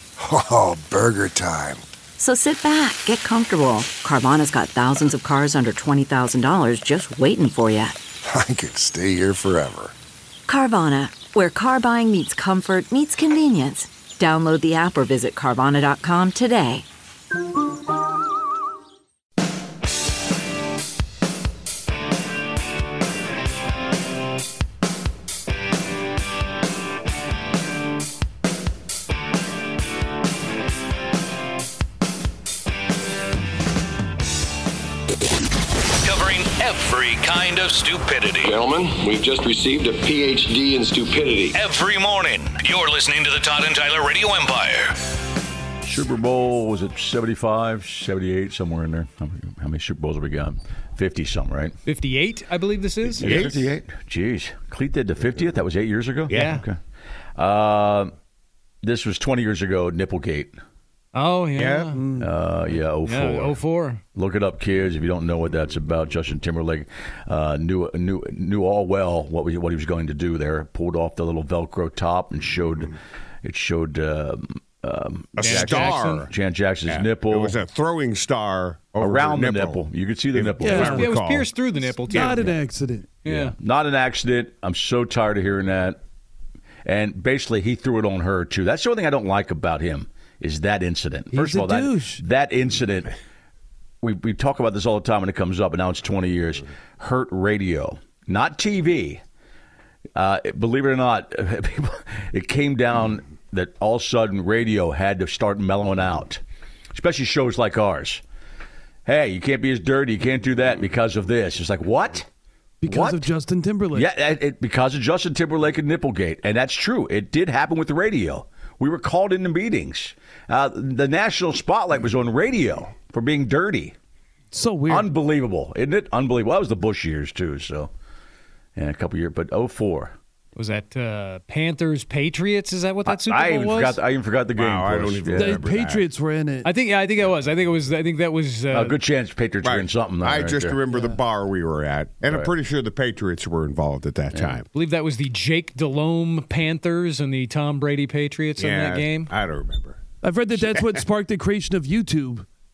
Oh, burger time. So sit back, get comfortable. Carvana's got thousands of cars under $20,000 just waiting for you. I could stay here forever. Carvana, where car buying meets comfort, meets convenience. Download the app or visit Carvana.com today. Covering every kind of stupidity. Gentlemen, we've just received a PhD in stupidity. Every morning, you're listening to the Todd and Tyler Radio Empire. Super Bowl was it 75, 78, somewhere in there? How many, how many Super Bowls have we got? 50 some, right? 58, I believe this is. Yeah, 58. Jeez. Cleat did the 50th? That was eight years ago? Yeah. Okay. Uh, this was 20 years ago, Nipplegate. Oh, yeah. Uh, yeah, 04. Yeah, oh, 04. Look it up, kids. If you don't know what that's about, Justin Timberlake uh, knew knew knew all well what we, what he was going to do there. Pulled off the little Velcro top and showed it showed um, um, A Jack star. Jackson. Jan Jackson's Yeah. nipple It was a throwing star over around the the nipple. You could see the nipple. Yeah. It was- I it was recall. pierced through the nipple, too. Not an accident. yeah. Not an accident. I'm so tired of hearing that. And basically, he threw it on her too. That's the only thing I don't like about him is that incident. First a of all, that douche. that incident. We we talk about this all the time when it comes up, and now it's 20 years. Hurt radio, not TV. Uh, believe it or not, people, it came down that all of a sudden radio had to start mellowing out, especially shows like ours. Hey, you can't be as dirty. You can't do that because of this. It's like what? Because What? of Justin Timberlake. Yeah, it, it, because of Justin Timberlake and Nipplegate, and that's true. It did happen with the radio. We were called into meetings. Uh, the national spotlight was on radio for being dirty. So weird. Unbelievable, isn't it? Unbelievable. That was the Bush years too. So, and a couple years, but 04. Was that uh, Panthers Patriots? Is that what that Super I Bowl even was? forgot. I even forgot the game. Wow, I of course. don't even Yeah. the remember that. Patriots were in it. I think yeah, I think it was. I think it was. I think that was. Uh, A Oh, good chance Patriots were in Right. something. I right just there. remember the bar we were at, and I'm pretty sure the Patriots were involved at that time. I believe that was the Jake Delhomme Panthers and the Tom Brady Patriots in that game. I don't remember. I've read that that's what sparked the creation of YouTube.